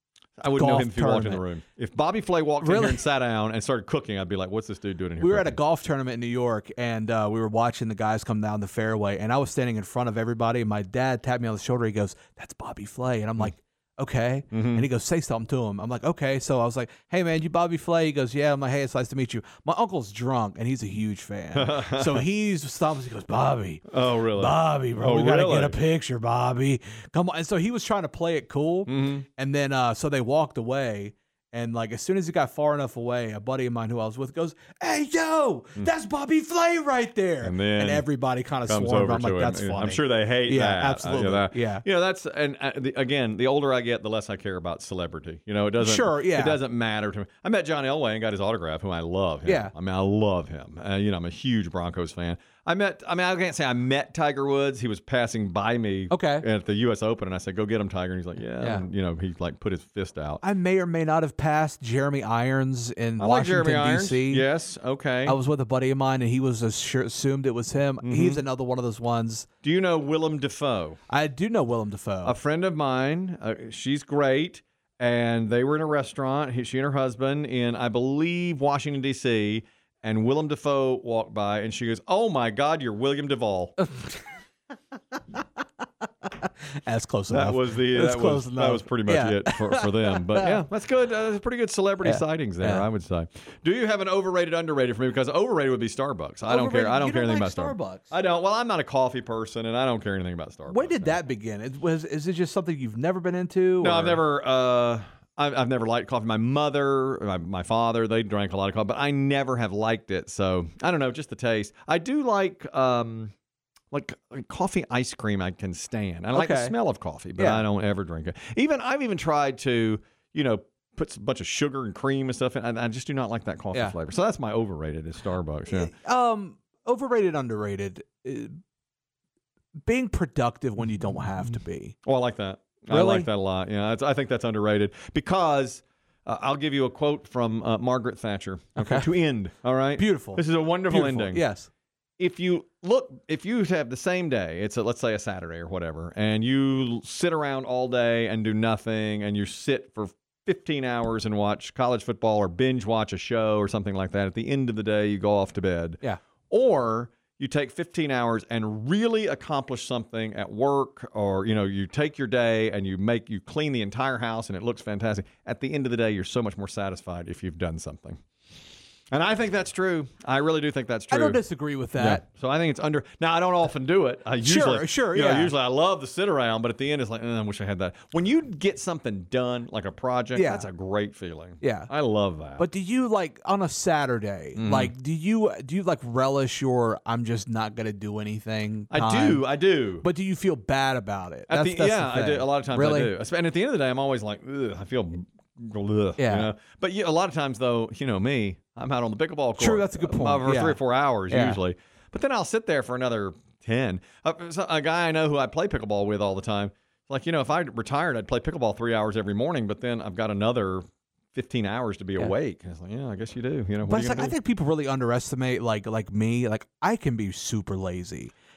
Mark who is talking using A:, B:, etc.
A: I wouldn't know
B: golf
A: him if he walked in the room. If Bobby Flay walked in here
B: Really?
A: and sat down and started cooking, I'd be like, "What's this dude doing in here?"
B: we were at a
A: cooking?"
B: golf tournament in New York, and uh, we were watching the guys come down the fairway, and I was standing in front of everybody, and my dad tapped me on the shoulder. He goes, "That's Bobby Flay," and I'm like, "Okay," and he goes, "Say something to him." I'm like, "Okay." So I was like, "Hey, man, you Bobby Flay?" He goes, "Yeah." I'm like, "Hey, it's nice to meet you." My uncle's drunk, and he's a huge fan, so he stumps. He goes, "Bobby."
A: Oh, really?
B: Bobby, bro,
A: Oh,
B: we gotta
A: really?
B: get a picture, Bobby. Come on. And so he was trying to play it cool,
A: Mhm.
B: and then uh, so they walked away. And like as soon as he got far enough away, a buddy of mine who I was with goes, "Hey, yo, that's Bobby Flay right there!"
A: Mm. And then
B: everybody kind of
A: Comes
B: swarmed.
A: over
B: I'm
A: to
B: like,
A: him.
B: "That's funny."
A: I'm sure they hate
B: Yeah,
A: that.
B: absolutely.
A: You know, that-
B: Yeah.
A: you know that's and uh, the, again, the older I get, the less I care about celebrity. You know, it doesn't.
B: Sure, yeah.
A: It doesn't matter to me. I met John Elway and got his autograph, who I love. Him.
B: Yeah.
A: I mean, I love him. Uh, you know, I'm a huge Broncos fan. I met. I mean, I can't say I met Tiger Woods. He was passing by me.
B: Okay.
A: At the U.S. Open, and I said, "Go get him, Tiger." And he's like, "Yeah."
B: Yeah.
A: And, you know, he like put his fist out.
B: I may or may not have passed Jeremy Irons in
A: I like
B: Washington
A: Jeremy Irons.
B: D.C.
A: Yes. Okay.
B: I was with a buddy of mine, and he was assur- assumed it was him.
A: Mm-hmm.
B: He's another one of those ones.
A: Do you know Willem Dafoe?
B: I do know Willem Dafoe.
A: A friend of mine. Uh, she's great. And they were in a restaurant, he, she and her husband, in, I believe, Washington, D.C. And Willem Dafoe walked by and she goes, Oh my God, you're William Duvall.
B: That's close
A: That
B: enough.
A: was the
B: That's
A: that was,
B: close
A: that
B: enough.
A: was pretty much
B: Yeah.
A: it for, for them. But yeah, that's good. Uh, that's pretty good celebrity
B: Yeah.
A: sightings there,
B: Yeah.
A: I would say. Do you have an overrated, underrated for me? Because overrated would be Starbucks. I don't care.
B: Overrated-
A: I don't
B: you
A: care anything
B: like
A: about Starbucks.
B: Starbucks.
A: I don't. Well, I'm not a coffee person, and I don't care anything about Starbucks.
B: When did
A: no.
B: that begin? It was is it just something you've never been into?
A: No,
B: or-
A: I've never. Uh, I've, I've never liked coffee. My mother, my, my father, they drank a lot of coffee, but I never have liked it. So I don't know, just the taste. I do like um, like, like coffee ice cream. I can stand. I like the
B: Okay.
A: smell of coffee, but
B: Yeah.
A: I don't ever drink it. Even I've even tried to, you know. Puts a bunch of sugar and cream and stuff in. and I just do not like that coffee
B: Yeah.
A: flavor. So that's my overrated is Starbucks. Yeah.
B: Um, overrated, underrated. Uh, being productive when you don't have to be.
A: Oh, I like that. I
B: Really?
A: like that a lot. Yeah, that's- I think that's underrated because uh, I'll give you a quote from uh, Margaret Thatcher. Okay,
B: Okay.
A: to end. All right,
B: Beautiful.
A: This is a wonderful
B: Beautiful.
A: ending.
B: Yes.
A: If you look, if you have the same day, it's a, let's say a Saturday or whatever, and you sit around all day and do nothing, and you sit for 15 hours and watch college football or binge watch a show or something like that. At the end of the day, you go off to bed
B: Yeah.
A: or you take 15 hours and really accomplish something at work or you know you take your day and you make you clean the entire house and it looks fantastic at the end of the day you're so much more satisfied if you've done something and i think that's true i really do think that's true
B: I don't disagree with
A: Yeah.
B: that.
A: so i think it's under now i don't often do it i
B: Sure,
A: usually
B: sure,
A: you know,
B: yeah.
A: usually i love the sit around but at the end it's like "Eh, i wish i had that when you get something done like a project
B: Yeah.
A: that's a great feeling
B: Yeah.
A: i love that
B: But do you like on a Saturday?
A: Mm-hmm.
B: Like, do you do you like relish your I'm just not gonna do anything?
A: i
B: time?
A: do i do
B: But do you feel bad about it?
A: At
B: That's,
A: the-
B: that's
A: yeah,
B: the
A: I do.
B: thing.
A: A lot of times
B: really?
A: I do. Espe- And at the end of the day, I'm always like, Ugh, I feel. Bleh,
B: Yeah.
A: You know? But yeah, a lot of times, though, you know me, I'm out on the pickleball court.
B: True, that's a good
A: uh,
B: point.
A: For
B: Yeah.
A: three or four hours
B: Yeah.
A: usually. But then I'll sit there for another ten. Uh, so- a guy I know who I play pickleball with all the time. Like you know, if I retired, I'd play pickleball three hours every morning. But then I've got another fifteen hours to be awake. And it's like, yeah, I guess you do. You know, what
B: But
A: are
B: it's
A: you
B: like
A: gonna
B: I
A: do?
B: think people really underestimate like like me. Like I can be super lazy,